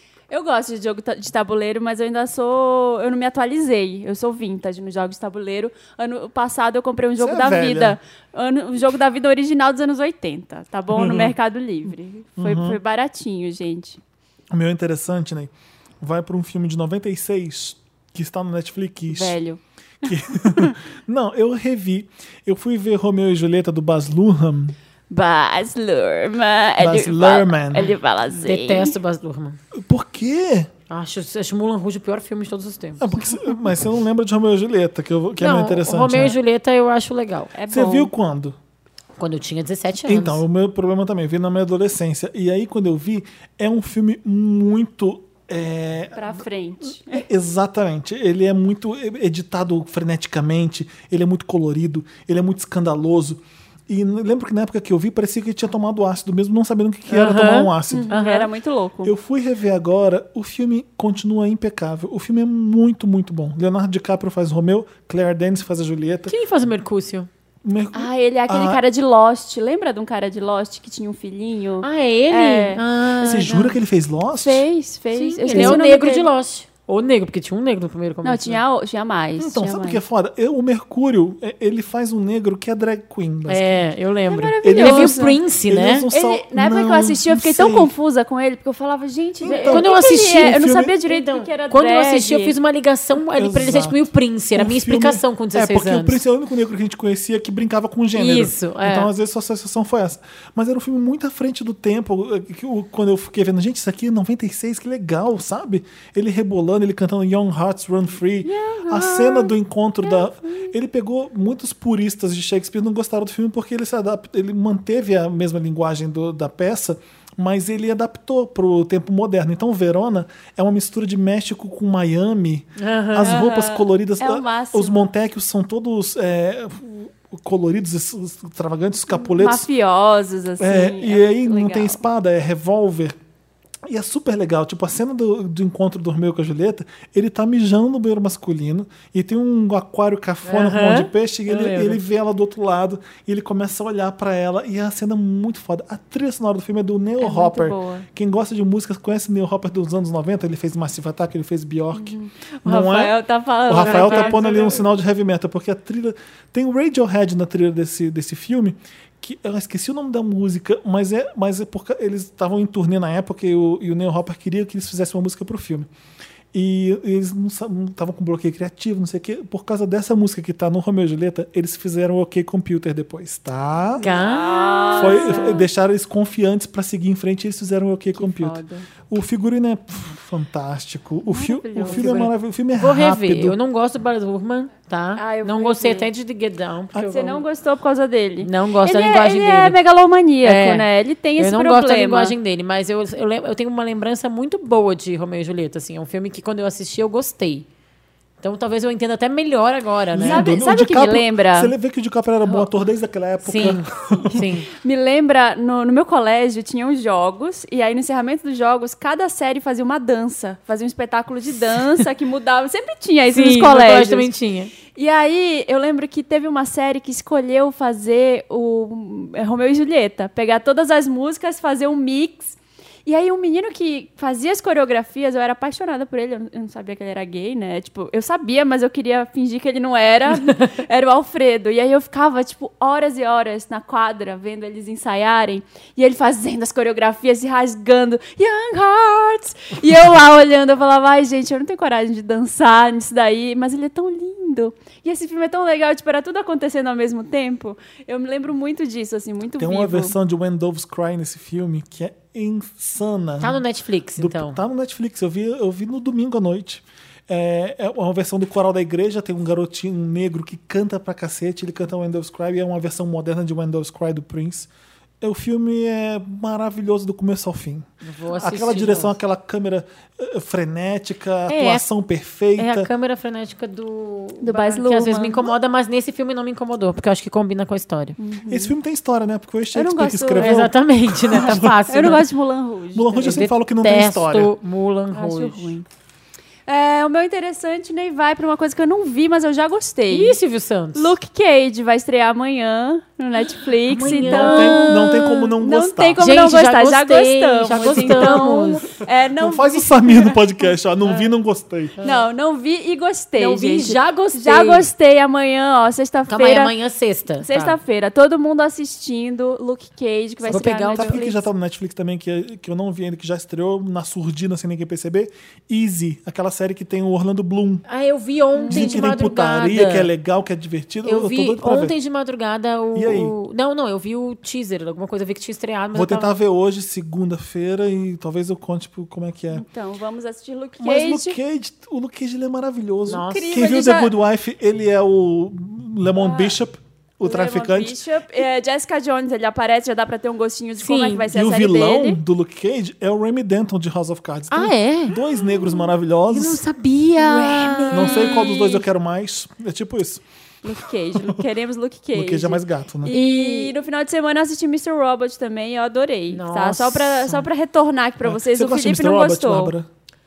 Eu gosto de jogo ta- de tabuleiro, mas eu ainda sou. Eu não me atualizei. Eu sou vintage nos jogos de tabuleiro. Ano passado eu comprei um jogo é da velha. vida. Ano, um jogo da vida original dos anos 80, tá bom? Uhum. No Mercado Livre. Foi, foi baratinho, gente. O meu é interessante, né? Vai pra um filme de 96 que está no Netflix. Velho. Não, eu revi. Eu fui ver Romeu e Julieta do Baz Luhrmann. Baz Luhrmann. Baz ele fala- Luhrmann. Ele fala assim. Detesto Baz Luhrmann. Por quê? Acho, acho Mulan Rouge o pior filme de todos os tempos. Ah, porque cê- mas você não lembra de Romeu e Julieta, que, eu vou- que é não, meio interessante. Romeu né? e Julieta eu acho legal. É Você bom. viu quando? Quando eu tinha 17 anos. Então, o meu problema também, eu vi na minha adolescência. E aí, quando eu vi, é um filme muito. é, Pra frente. Exatamente. Ele é muito editado freneticamente, ele é muito colorido, ele é muito escandaloso. E n- lembro que na época que eu vi, parecia que tinha tomado ácido, mesmo não sabendo o que, que era tomar um ácido. Era muito louco. Eu fui rever agora, o filme continua impecável. O filme é muito, muito bom. Leonardo DiCaprio faz Romeu, Claire Danes faz a Julieta. Quem faz o Mercúcio? Mer- Ah, ele é aquele Ah. cara de Lost. Lembra de um cara de Lost que tinha um filhinho? Ah, é ele? É. Ah, Você jura que ele fez Lost? Fez, fez. Sim, Eu ele esqueci é o nome negro dele. de Lost. Ou negro, porque tinha um negro no primeiro começo. Não, né? tinha, o- tinha mais. Então, tinha sabe o mais. que é foda? Eu- o Mercúrio, é- ele faz um negro que é drag queen. basicamente. É, eu lembro. Ele ele viu usa- o Prince, ele né? usa um Ele- sal- na época que Não, eu assisti, eu fiquei não tão sei. confusa com ele, porque eu falava, gente, Então, ele- Quando o que eu que ele assisti é? o eu não filme- sabia direito o Então, que era quando eu drag. assisti, eu fiz uma ligação ali pra ele ser Exato. tipo meio Prince. Era a O minha Um filme- explicação com 16 É, porque anos. o Prince é o único negro que a gente conhecia que brincava com gênero. Isso, é. Então, às vezes, sua associação foi essa. Mas era um filme muito à frente do tempo. eh, que eu- Quando eu fiquei vendo, gente, isso aqui é 96, que legal, sabe? Ele rebolando, ele cantando Young Hearts Run Free. a cena do encontro da... Ele pegou muitos puristas de Shakespeare não gostaram do filme porque ele se adapta, ele manteve a mesma linguagem do- da peça, mas ele adaptou pro tempo moderno. Então, Verona é uma mistura de México com Miami. As roupas coloridas, É o ah, máximo. os Montecchios são todos é, coloridos, es- extravagantes, os capuletos. Mafiosos, assim. É, e é aí muito não tem legal. espada, é revólver. E é super legal. Tipo, a cena do, do encontro do Romeu com a Julieta, ele tá mijando no banheiro masculino e tem um aquário cafona com um monte de peixe e ele, ele vê ela do outro lado e ele começa a olhar pra ela e é uma cena muito foda. A trilha sonora do filme é do Neil É muito Hopper. boa. Quem gosta de músicas conhece Neil Hopper dos anos 90, ele fez Massive Attack, ele fez Bjork. O Uhum. Rafael tá falando. é O Rafael né? tá pondo ali um sinal de heavy metal, porque a trilha. Tem o Radiohead na trilha desse, desse filme, que eu esqueci o nome da música, mas é, mas é porque eles estavam em turnê na época e o, e o Neil Hopper queria que eles fizessem uma música pro filme. E eles não estavam com bloqueio criativo, não sei o quê. Por causa dessa música que tá no Romeo e Julieta, eles fizeram o OK Computer depois, tá? Foi, foi- deixaram eles confiantes pra seguir em frente e eles fizeram o OK Computer. foda. O figurino é pff, fantástico. O, fio, o Maravilhoso. filme é maravilhoso. O filme é Vou rápido. rever. Eu não gosto do Baz Luhrmann, tá? Ah, eu não vou gostei rever. até de The Get Down. porque eu Ah, Você vou- não gostou por causa dele? Não gosto ele da linguagem é, ele dele. é megalomaníaco, É. né? Ele tem esse eu não problema. gosto da linguagem dele, mas eu, eu, lem- eu tenho uma lembrança muito boa de Romeu e Julieta, assim. É um filme que quando eu assisti eu gostei. Então talvez eu entenda até melhor agora, né? Sabe- né? sabe o que me DiCaprio- lembra? Você vê que o DiCaprio era bom ator desde aquela época. Sim, sim. Me lembra, no, no meu colégio tinham jogos, e aí no encerramento dos jogos, cada série fazia uma dança, fazia um espetáculo de dança que mudava. Sempre tinha isso nos Sim, meu colégios. colégio também tinha. E aí, eu lembro que teve uma série que escolheu fazer o é, Romeu e Julieta, pegar todas as músicas, fazer um mix. E aí, um menino que fazia as coreografias, eu era apaixonada por ele, eu não- eu não sabia que ele era gay, né? Tipo, eu sabia, mas eu queria fingir que ele não era. Era o Alfredo. E aí eu ficava, tipo, horas e horas na quadra, vendo eles ensaiarem, e ele fazendo as coreografias e rasgando Young Hearts! E eu lá olhando, eu falava, ai, gente, eu não tenho coragem de dançar nisso daí, mas ele é tão lindo. E esse filme é tão legal, tipo, era tudo acontecendo ao mesmo tempo. Eu me lembro muito disso, assim, muito Tem vivo. uma versão de When Doves Cry nesse filme que é insana. Tá no Netflix, Do- então. Tá no Netflix, eu vi, eu vi no domingo à noite. É, é uma versão do coral da igreja, tem um garotinho um negro que canta pra cacete, ele canta When Doves Cry, e é uma versão moderna de When Doves Cry do Prince. É, O filme é maravilhoso do começo ao fim. Vou assistir, Aquela direção, nossa. aquela câmera eh, frenética, É, atuação perfeita. É a câmera frenética do... Do Baz Que às vezes Luhrmann. me incomoda, mas nesse filme não me incomodou, porque eu acho que combina com a história. Hum. Esse filme tem história, né? Porque o Eu não Shakespeare que gosto- escreveu. Exatamente, né? Tá fácil. Eu não né? gosto de Mulan Rouge. Mulan Rouge eu sempre falo que não tem Detesto história. Mulan Acho Rouge. ruim. É, o meu interessante nem vai pra uma coisa que eu não vi, mas eu já gostei. Ih, Silvio Santos. Luke Cage vai estrear amanhã no Netflix, Amanhã. Não então tem, não tem como não, não gostar. tem como Gente, não já gostar, já, gostei, gostamos. já Então, é, não, É. Não faz o Samir no podcast, ó. Não vi, não gostei. Não, não vi e gostei. Não vi, gente. já gostei. Já gostei amanhã, ó, Calma aí, sexta-feira. amanhã é sexta. tá. Sexta-feira, todo mundo assistindo Luke Cage, que vai Vou estrear pegar no um Sabe o que Netflix. já tá no Netflix também, que, que eu não vi ainda, que já estreou na surdina sem ninguém perceber? Easy, aquela série que tem o Orlando Bloom. Ah, eu vi ontem Dizem de que tem madrugada. putaria, que é legal, que é divertido. Eu vi tô doido pra ontem ver. de madrugada o, E aí? o- Não, não, eu vi o teaser, alguma coisa eu vi que tinha estreado, mas Vou eu tava- tentar ver hoje, segunda-feira, e talvez eu conte tipo, como é que é. Então, vamos assistir Luke Cage. Mas Luke Cage, o Luke Cage ele é maravilhoso. Nossa. Quem Incrível, viu ele The já- Good Wife, ele é o Lemon Bishop, o Lemon traficante. Bishop. É, Jessica Jones, ele aparece, já dá pra ter um gostinho de como Sim, é que vai ser E a o série vilão dele. do Luke Cage é o Remy Denton de House of Cards. Tem Ah, é? Dois negros maravilhosos. Eu não sabia. Não sei qual dos dois eu quero mais. É tipo isso. Luke Cage, Lu- queremos Luke Cage. Luke Cage é mais gato, né? E no final de semana eu assisti Mr. Robot também, eu adorei. Tá? Só, pra, Nossa. só pra retornar aqui pra vocês, É. Você o gosta de Felipe Mr. não Robot, gostou. Bárbara?